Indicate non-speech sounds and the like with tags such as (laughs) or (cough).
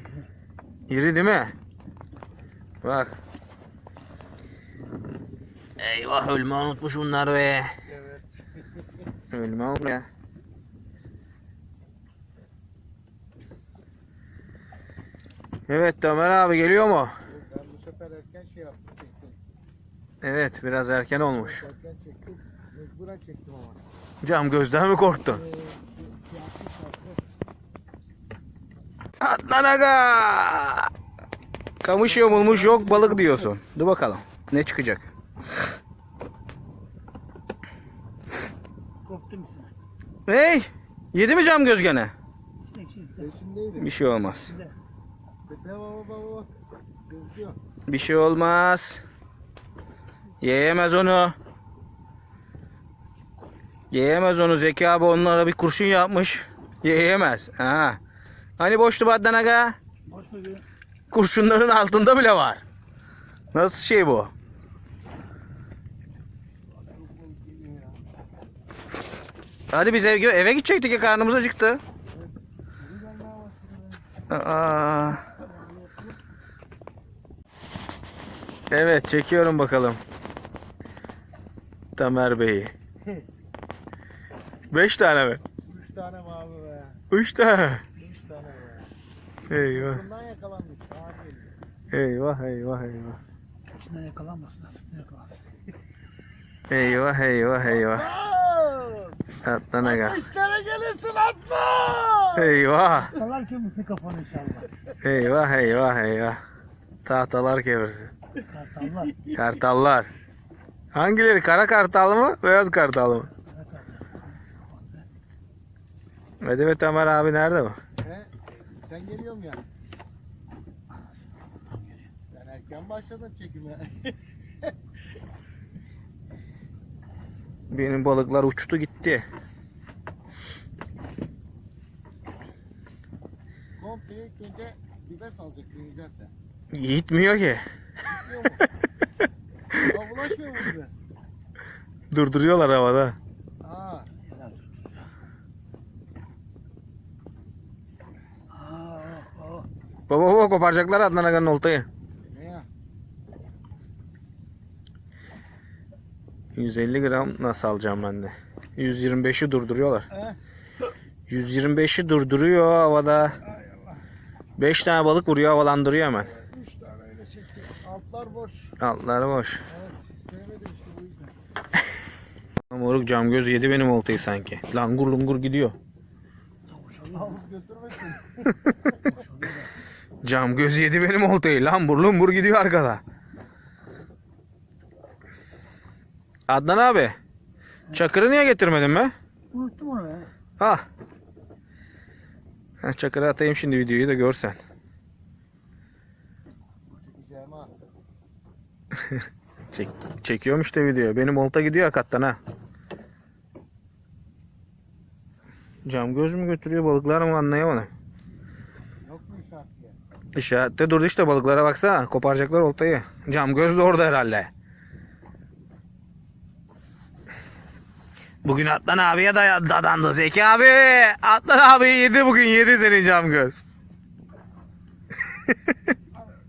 İri değil mi? Bak. Eyvah ölme unutmuş bunlar be. Evet. Ölme unutmuş ya. Evet Ömer abi geliyor mu? Ben bu sefer erken şey yaptım çektim. Evet biraz erken olmuş. Erken çektim. Mecburen çektim ama. Cam gözden mi korktun? Ee, Adnan Aga! Kamış yamulmuş yok balık diyorsun. Dur bakalım ne çıkacak. Koptum sana. Hey! Yedi mi cam göz gene? Peşindeydim. Bir şey olmaz. Bir şey olmaz. Yiyemez onu. Yiyemez onu Zeki abi onlara bir kurşun yapmış. Yiyemez. Ha. Hani boştu bu Adnan Aga? Boş mu? Kurşunların altında bile var. Nasıl şey bu? Hadi biz eve, eve gidecektik ya karnımız acıktı. Aa. Evet çekiyorum bakalım. Tamer Bey'i. (laughs) Beş tane mi? Üç tane mavi be. Üç tane. Eyvah. Bundan yakalanmış. Eyvah eyvah eyvah. İçinden yakalanmasın. Nasıl yakalanmasın. Eyvah eyvah eyvah. Atlan aga. Tane gelirsin atla. Eyvah. Salar ki mısın kafanı inşallah. Eyvah eyvah eyvah. Tahtalar kevirsin. Kartallar. Kartallar. Hangileri? Kara kartal mı? Beyaz kartal mı? Hadi be Tamer abi nerede bu? He? Sen geliyorsun ya. Sen erken başladın çekime. Benim balıklar uçtu gitti. Komple ilk önce dibe salacaksın yüzerse. Gitmiyor ki. Gitmiyor mu? Ya bulaşmıyor mu dibe? Durduruyorlar havada. Aa. Aa, oh, Baba baba koparacaklar Adnan Aga'nın oltayı. Ne ya? 150 gram nasıl alacağım ben de? 125'i durduruyorlar. He? 125'i durduruyor havada. 5 tane balık vuruyor havalandırıyor hemen. Üç tane öyle çektim. Altlar boş. Altları boş. Evet. Sevmedim işte bu yüzden. Moruk cam göz yedi benim oltayı sanki. Langur lungur gidiyor. Allah alıp götürmesin. (laughs) Cam göz yedi benim oltayı. Lambur lumbur gidiyor arkada. Adnan abi. Çakırı niye getirmedin be? Unuttum onu ya. Ha. Ha, çakırı atayım şimdi videoyu da görsen. (laughs) Çek, çekiyorum işte video. Benim olta gidiyor hakikaten ha. Cam göz mü götürüyor balıklar mı anlayamadım. Yok mu işaret ya? İşarette durdu işte balıklara baksana. Koparacaklar oltayı. Cam göz de orada herhalde. Bugün Atlan abiye dadandı Zeki abi. Atlan abi yedi bugün yedi senin cam göz. (laughs)